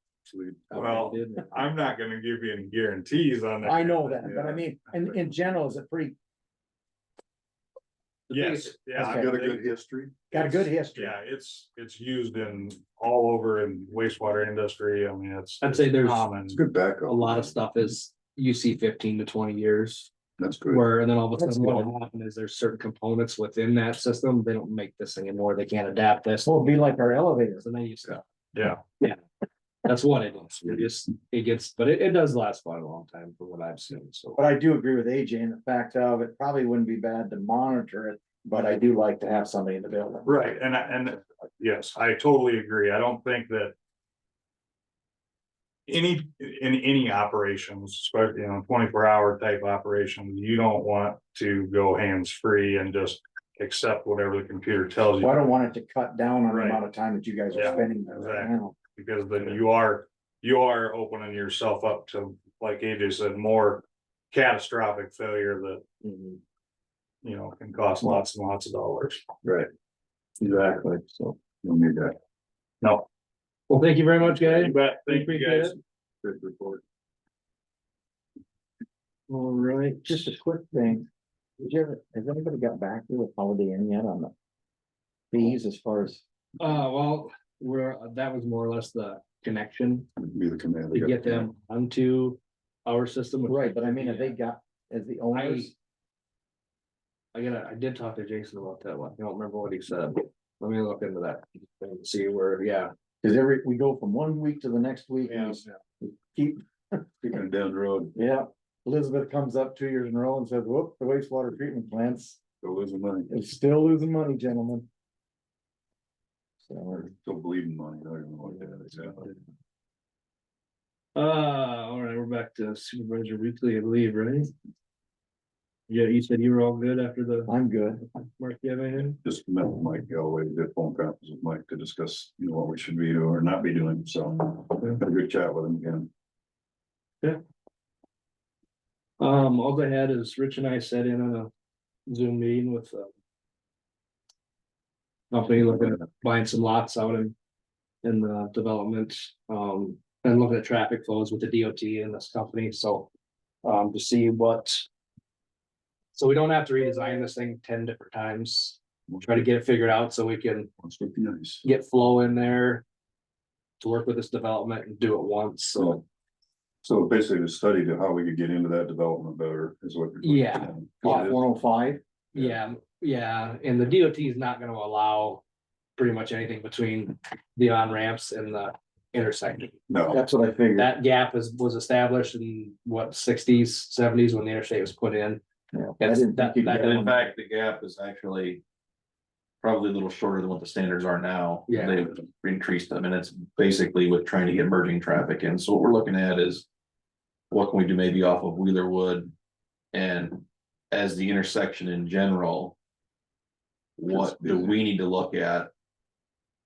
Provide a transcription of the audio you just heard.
Well, I'm not gonna give you any guarantees on that. I know that, but I Yeah. mean, in, in general, is it pretty, Yes, yeah. Okay. I Got a think- good history. got a good history? Yeah, it's, it's used in all over in wastewater industry. I mean, it's. I'd say there's Common. It's good backup. a lot of stuff is you see fifteen to twenty years. That's good. Where and then all of a That's sudden what good. will happen is there's certain components within that system, they don't make this anymore, they can't adapt this, So it'd be like our elevators. so then you stop. Yeah, That's what it is, it just, it gets, but it, it does last quite a long time from what I've seen, so. But I do agree with AJ in the fact of it probably wouldn't be bad to monitor it, but I do like to have somebody in the building. right. And, I- and yes, I totally agree. I don't think that. Any, in any operations, especially, you know, twenty-four hour type operations, you don't want to go hands-free and just accept whatever the computer tells you. Well, I don't want it to cut down on the Right. amount of time that you guys Yeah, are spending there right exactly. now. because then you are, you are opening yourself up to, like AJ said, more catastrophic failure that, Mhm, you know, can cost lots and lots of dollars. Exactly, so, Don't need that. No. well, thank you very much, guys. You bet. Thank you Appreciate guys. it. Good report. All right, just a quick thing. Did you ever, has anybody got back to you with Holiday Inn yet on the fees as far as, Uh, well, we're, that was more or less the connection Be the commander. to get them onto our system. which- right, but I mean, have they got, as the owners? I gotta, I did talk to Jason about that one, I don't remember what he said, let me look into that, and see where, yeah. Cause every, we go from one week to the next week. and we Keep, Speaking of down the road, yeah, Elizabeth comes up two years in a row and says, whoop, the wastewater treatment plants they're losing money. is still losing money, gentlemen. So, Still bleeding money. I don't know what that is. Uh, all right, we're back to supervisor weekly, I believe, right? Yeah, you said you were all good after the, I'm good. Mark, you have anything? Just met with Mike Galway, did phone conference with Mike to discuss, you know, what we should be doing or not be doing. So had a good chat with him again. Um, all I had is Rich and I sat in on a Zoom meeting with, uh. Company looking at buying some lots out in, in the development, um, and looking at traffic flows with the DOT and this company, so. Um, to see what. So we don't have to redesign this thing ten different times, We'll try to get it figured out so we can Must be nice. get flow in there. To work with this development and do it once, so. So. So basically the study to how we could get into that development better is what. you're- Yeah. Off one oh five, Yeah, yeah, and the DOT is not gonna allow pretty much anything between the on ramps and the intersection. No, that's what I figured. That gap is, was established in what sixties, seventies when the interstate was put in. Yeah, I That's- didn't that- think you'd that- get And in fact, the gap is actually. Probably a little shorter than what the standards are now. Yeah. They've increased them and it's basically with trying to get merging traffic in. So what we're looking at is. What can we do maybe off of Wheeler Wood? And as the intersection in general. What do we need to look at?